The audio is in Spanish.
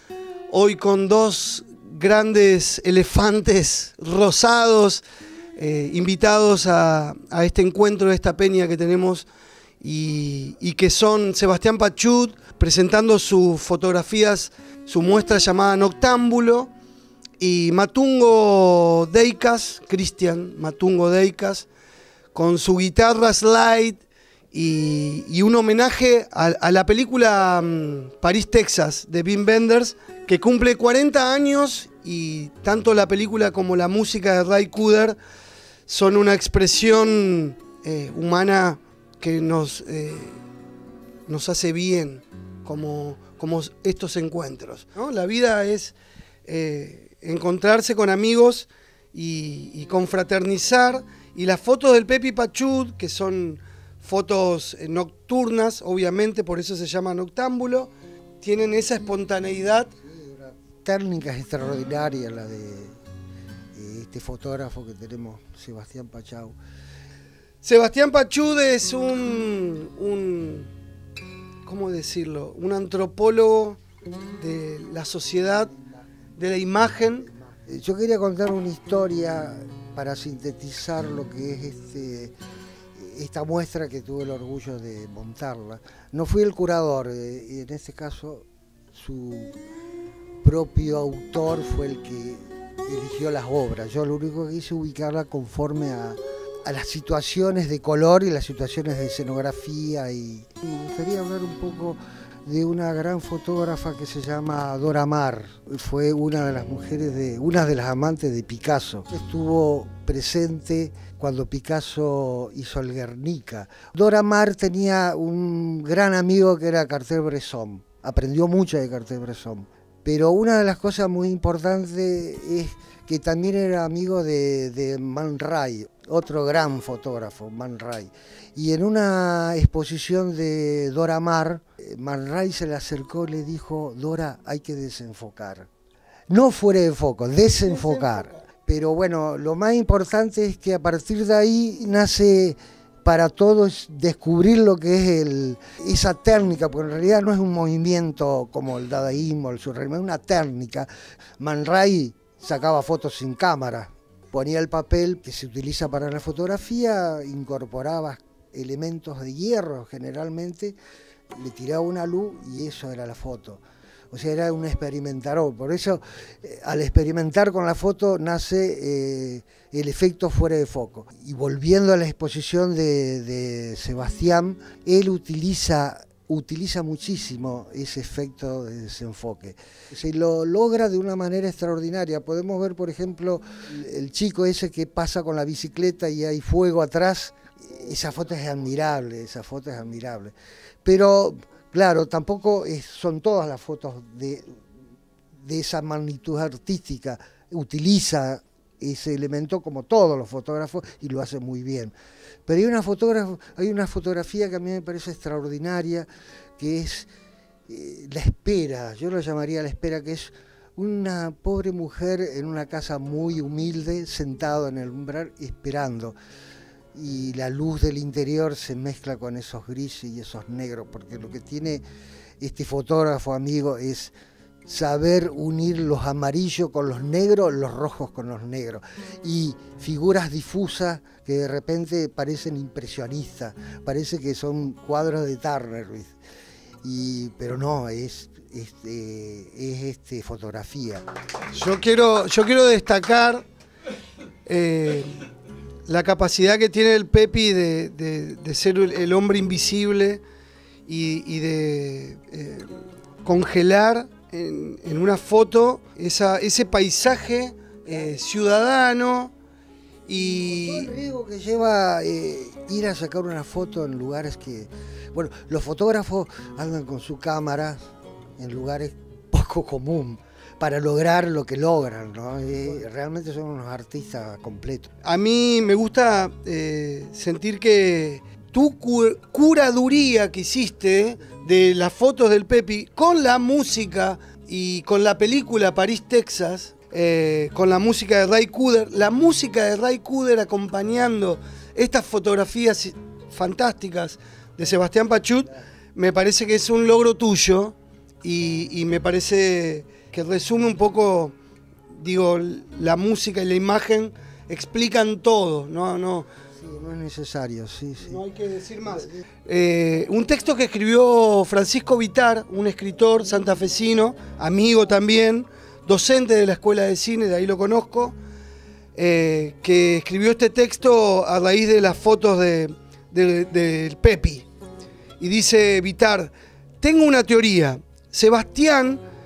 Hoy con dos grandes elefantes rosados eh, invitados a, este encuentro, a esta peña que tenemos y, que son Sebastián Pachud presentando sus fotografías, su muestra llamada Noctámbulo y Matungo Deicas, Cristian Matungo Deicas, con su guitarra slide y, un homenaje a, la película mm, París, Texas de Wim Wenders, que cumple 40 años y tanto la película como la música de Ray Cooder son una expresión eh, humana que nos, eh, nos hace bien como, como estos encuentros. La vida es eh, encontrarse con amigos y, confraternizar y las fotos del Pepi Pachud, que son fotos eh, nocturnas, obviamente, por eso se llama noctámbulo, tienen esa espontaneidad. Una técnica extraordinaria la de este fotógrafo que tenemos, Sebastián Pachau. Sebastián Pachud es un, un, ¿cómo decirlo? Un antropólogo de la sociedad, de la imagen. Eh, yo quería contar una historia para sintetizar lo que es este esta muestra que tuve el orgullo de montarla. No fui el curador, eh, y en este caso su propio autor fue el que eligió las obras. Yo lo único que hice ubicarla conforme a, las situaciones de color y las situaciones de escenografía. Y me gustaría hablar un poco de una gran fotógrafa que se llama Dora Maar. Fue una de las mujeres de, una de las amantes de Picasso. Estuvo presente cuando Picasso hizo el Guernica. Dora Maar tenía un gran amigo que era Cartier-Bresson. Aprendió mucho de Cartier-Bresson. Pero una de las cosas muy importantes es que también era amigo de, Man Ray, otro gran fotógrafo, Man Ray. Y en una exposición de Dora Maar, Man Ray se le acercó y le dijo, Dora, hay que desenfocar. No fuera de foco, desenfocar. Pero bueno, lo más importante es que a partir de ahí nace para todos descubrir lo que es el, esa técnica, porque en realidad no es un movimiento como el dadaísmo, el surrealismo, es una técnica. Man Ray sacaba fotos sin cámara, ponía el papel que se utiliza para la fotografía, incorporaba elementos de hierro generalmente, le tiraba una luz y eso era la foto. O sea, era un experimentador. Por eso, eh, al experimentar con la foto, nace eh, el efecto fuera de foco. Y volviendo a la exposición de, Sebastián, él utiliza utiliza muchísimo ese efecto de desenfoque. Se lo logra de una manera extraordinaria. Podemos ver, por ejemplo, el chico ese que pasa con la bicicleta y hay fuego atrás. Esa foto es admirable, esa foto es admirable. Pero Claro, tampoco son todas las fotos de, esa magnitud artística. Utiliza ese elemento como todos los fotógrafos y lo hace muy bien. Pero hay una, fotografía que a mí me parece extraordinaria, que es eh, la espera, yo lo llamaría la espera, que es una pobre mujer en una casa muy humilde, sentado en el umbral, esperando. Y la luz del interior se mezcla con esos grises y esos negros, porque lo que tiene este fotógrafo amigo es saber unir los amarillos con los negros, los rojos con los negros. Y figuras difusas que de repente parecen impresionistas, parece que son cuadros de Turner, y, pero no, es, es, es este, fotografía. Yo quiero, yo quiero destacar eh, la capacidad que tiene el Pepi de, ser el hombre invisible y, de eh, congelar en, una foto ese paisaje eh, ciudadano y... el riesgo que lleva eh, ir a sacar una foto en lugares que... Bueno, los fotógrafos andan con su cámara en lugares poco común para lograr lo que logran, ¿no? realmente son unos artistas completos. A mí me gusta eh, sentir que tu curaduría que hiciste de las fotos del Pepi con la música y con la película París, Texas, eh, con la música de Ray Cooder, la música de Ray Cooder acompañando estas fotografías fantásticas de Sebastián Pachut, me parece que es un logro tuyo y, me parece que resume un poco, digo, la música y la imagen explican todo, no, no, no es necesario, sí, sí. No hay que decir más. Eh, un texto que escribió Francisco Vitar, un escritor santafesino, amigo también, docente de la Escuela de Cine, de ahí lo conozco, eh, que escribió este texto a raíz de las fotos del de, Pepi. Y dice Vitar, tengo una teoría. Sebastián,